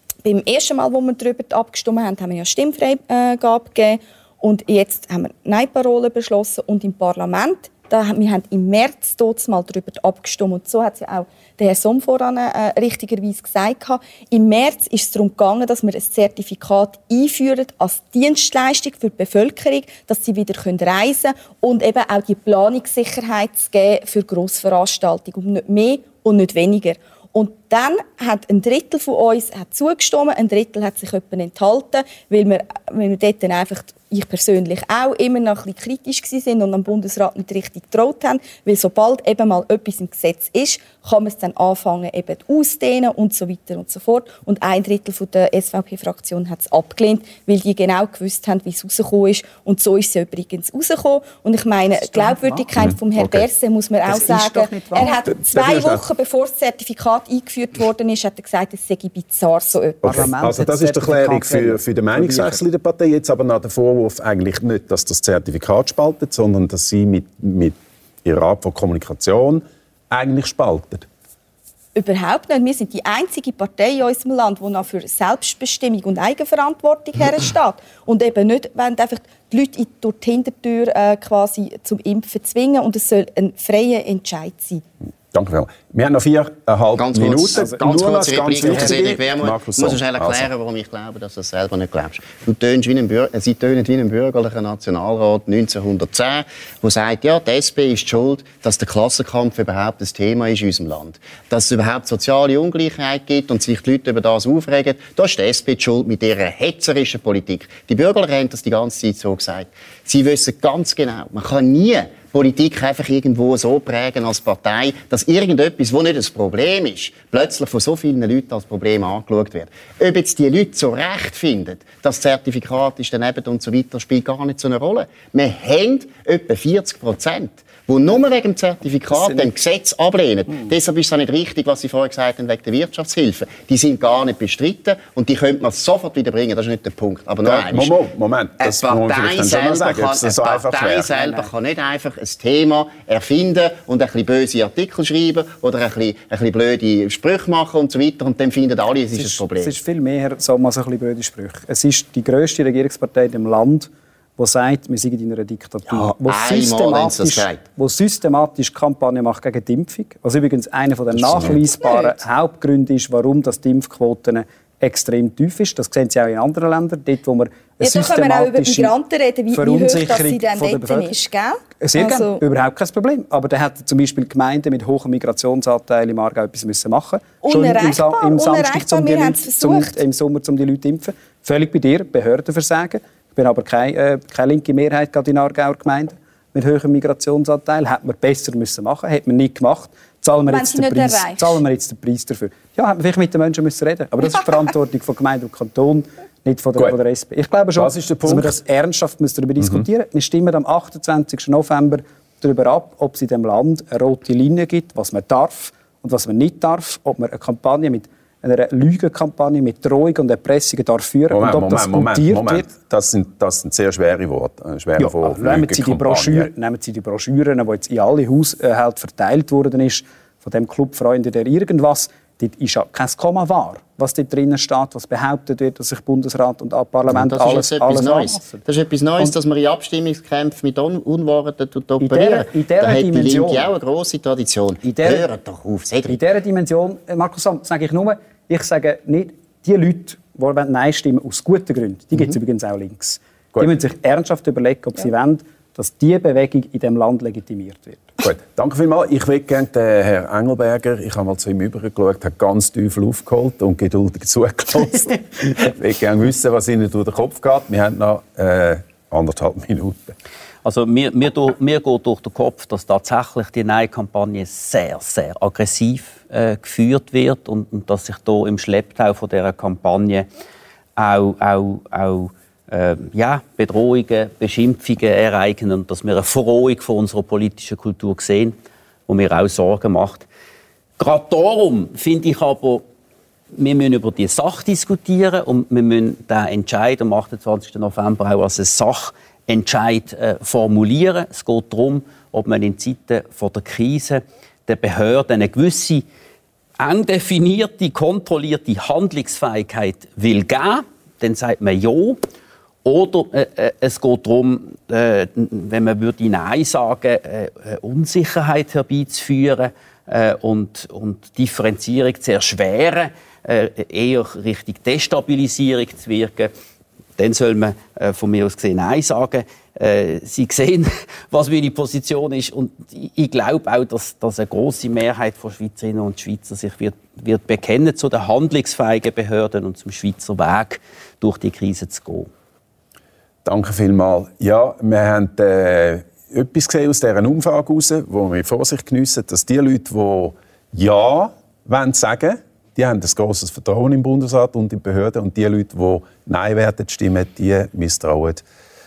beim ersten Mal, wo wir darüber abgestimmt haben, haben wir ja Stimmfreigabe gegeben. Und jetzt haben wir Nein-Parole beschlossen. Und im Parlament, da, wir haben im März mal darüber abgestimmt. Und so hat es ja auch der Herr Somm voran äh, richtigerweise gesagt. Im März ist es darum gegangen, dass wir ein Zertifikat einführen als Dienstleistung für die Bevölkerung, dass sie wieder reisen können und eben auch die Planungssicherheit zu geben für Grossveranstaltungen. Und nicht mehr und nicht weniger. Und dann hat ein Drittel von uns hat zugestimmt, ein Drittel hat sich etwa enthalten, weil wir, weil wir dort dann einfach ich persönlich auch immer noch ein bisschen kritisch sind und am Bundesrat nicht richtig getraut haben, weil sobald eben mal etwas im Gesetz ist, kann man es dann anfangen eben auszudehnen und so weiter und so fort. Und ein Drittel von der SVP-Fraktion hat es abgelehnt, weil die genau gewusst haben, wie es rausgekommen ist. Und so ist es übrigens rausgekommen. Und ich meine, die Glaubwürdigkeit von Herrn okay. Berse muss man das auch sagen. Er hat zwei Wochen bevor das Zertifikat eingeführt worden ist, hat er gesagt, es sei bizarr so etwas. Okay. Also das ist die Erklärung für, für den Meinungswechsel in der Partei. Jetzt aber nach der Vorwurf eigentlich nicht, dass das Zertifikat spaltet, sondern dass sie mit, mit ihrer Art von Kommunikation eigentlich spaltet. Überhaupt nicht. Wir sind die einzige Partei in unserem Land, die noch für Selbstbestimmung und Eigenverantwortung hersteht. Und eben nicht, wenn einfach die Leute durch die Hintertür äh, quasi zum Impfen zwingen. Und es soll ein freier Entscheid sein. Danke vielmals. Wir haben noch viereinhalb ganz Minuten. Kurz, also, ganz kurz, ganz wichtig. Ich muss schnell erklären, warum ich glaube, dass du das selber nicht glaubst. Du tönst wie ein Bürger, Sie tönen wie ein bürgerlicher Nationalrat 1910, der sagt, ja, die SP ist schuld, dass der Klassenkampf überhaupt ein Thema ist in unserem Land. Dass es überhaupt soziale Ungleichheit gibt und sich die Leute über das aufregen, da ist die SP die schuld mit ihrer hetzerischen Politik. Die Bürgerlichen haben das die ganze Zeit so gesagt. Sie wissen ganz genau, man kann nie Politik einfach irgendwo so prägen als Partei, dass irgendetwas, wo nicht das Problem ist, plötzlich von so vielen Leuten als Problem angeschaut wird. Ob jetzt die Leute so recht finden, das Zertifikat ist daneben und so weiter, spielt gar nicht so eine Rolle. Wir haben etwa 40 Prozent die nur wegen dem Zertifikat dem Gesetz ablehnen. Mhm. Deshalb ist es nicht richtig, was Sie vorher gesagt haben, wegen der Wirtschaftshilfe. Die sind gar nicht bestritten und die könnte man sofort wieder bringen. Das ist nicht der Punkt. Aber noch ja, Moment, Moment, das eine Partei selber, sagen, kann, eine so Partei selber kann nicht einfach ein Thema erfinden und ein bisschen böse Artikel schreiben oder ein bisschen, ein bisschen blöde Sprüche machen und so weiter und dann finden alle, es ist, ist ein Problem. Es ist viel mehr so ein bisschen blöde Sprüche. Es ist die grösste Regierungspartei im Land, der sagt, wir sind in einer Diktatur, ja, wo, systematisch, wo systematisch Kampagne macht gegen die Impfung, was übrigens einer der nachweisbaren Hauptgründe ist, warum das die Impfquoten extrem tief ist. Das sehen Sie auch in anderen Ländern, dort, wo man eine ja, da können wir auch über Migranten reden, wie, wie hoch dass sie dann dort ist, gell? Sehr also. gerne, überhaupt kein Problem. Aber da hat zum Beispiel Gemeinden mit hohem Migrationsanteil im Aargau etwas müssen machen Schon im, Sa im Samstag, um die Leute, zum, im Sommer, um die Leute zu impfen. Völlig bei dir, Behördenversagen. Ich bin aber keine, äh, keine linke Mehrheit gerade in Aargauer Gemeinden mit hohem Migrationsanteil. Hätte man besser müssen machen, hätte man nicht gemacht. Zahlen wir, jetzt den Preis, zahlen wir jetzt den Preis dafür? Ja, hätten wir vielleicht mit den Menschen müssen reden. Aber das ist die Verantwortung von Gemeinde und Kanton, nicht von der, von der SP. Ich glaube schon, dass wir das ernsthaft müssen darüber mhm. diskutieren müssen. Wir stimmen am 28. November darüber ab, ob es in diesem Land eine rote Linie gibt, was man darf und was man nicht darf, ob man eine Kampagne mit einer Lügenkampagne mit Drohung und Erpressungen darf führen Moment, und ob das Moment, Moment, Moment. Wird. Das sind, das sind sehr schwere Worte. Äh, schwere ja, Worte nehmen, Sie die Broschüre, nehmen Sie die Broschüren, die jetzt in alle Haushalte verteilt worden ist, von dem Club Freunde der irgendwas, dort ist ja kein Komma wahr, was dort drinnen steht, was behauptet wird, dass sich Bundesrat und Parlament das alles, ist alles Neues. Anpassen. Das ist etwas Neues, und dass man in Abstimmungskämpfen mit Un Unwahrheiten operieren. In dieser, in da Dimension, hat die Linke auch eine grosse Tradition. In der, Hört doch auf, Cedric. In dieser Dimension, äh, Markus Sam, sage ich nur, ich sage nicht, die Leute, die Nein stimmen, aus guten Gründen, die mhm. gibt es übrigens auch links. Gut. Die müssen sich ernsthaft überlegen, ob ja. sie wollen, dass diese Bewegung in diesem Land legitimiert wird. Gut, danke vielmals. Ich will gerne den Herrn Engelberger, ich habe mal zu ihm übergeschaut, hat ganz tief aufgeholt und geduldig zugelassen. ich will gerne wissen, was Ihnen durch den Kopf geht. Wir haben noch äh, anderthalb Minuten. Also mir, mir, mir geht durch den Kopf, dass tatsächlich die Nein-Kampagne sehr, sehr aggressiv äh, geführt wird und, und, dass sich da im Schlepptau von dieser Kampagne auch, auch, auch äh, ja, Bedrohungen, Beschimpfungen ereignen und dass wir eine Verrohung von unserer politischen Kultur sehen, wo mir auch Sorgen macht. Gerade darum finde ich aber, wir müssen über die Sache diskutieren und wir müssen den Entscheid am 28. November auch als eine Sachentscheid äh, formulieren. Es geht darum, ob man in Zeiten von der Krise den Behörden eine gewisse eng definierte, kontrollierte Handlungsfähigkeit will geben. Dann sagt man ja. Oder äh, äh, es geht darum, äh, wenn man würde Nein sagen äh, äh, Unsicherheit herbeizuführen äh, und, und Differenzierung zu erschweren, eher Richtung Destabilisierung zu wirken. Dann soll man von mir aus gesehen Nein sagen. Äh, Sie sehen, was meine Position ist. Und ich, glaube auch, dass, dass eine große Mehrheit von Schweizerinnen und Schweizer sich wird, wird bekennen zu den handlungsfähigen Behörden und zum Schweizer Weg durch die Krise zu gehen. Danke vielmals. Ja, wir haben äh, etwas gesehen aus dieser Umfrage heraus, wo wir Vorsicht geniessen, dass die Leute, die Ja wollen sagen die haben ein grosses Vertrauen im Bundesrat und in die Behörden. Und die Leute, die Nein werden stimmen, die misstrauen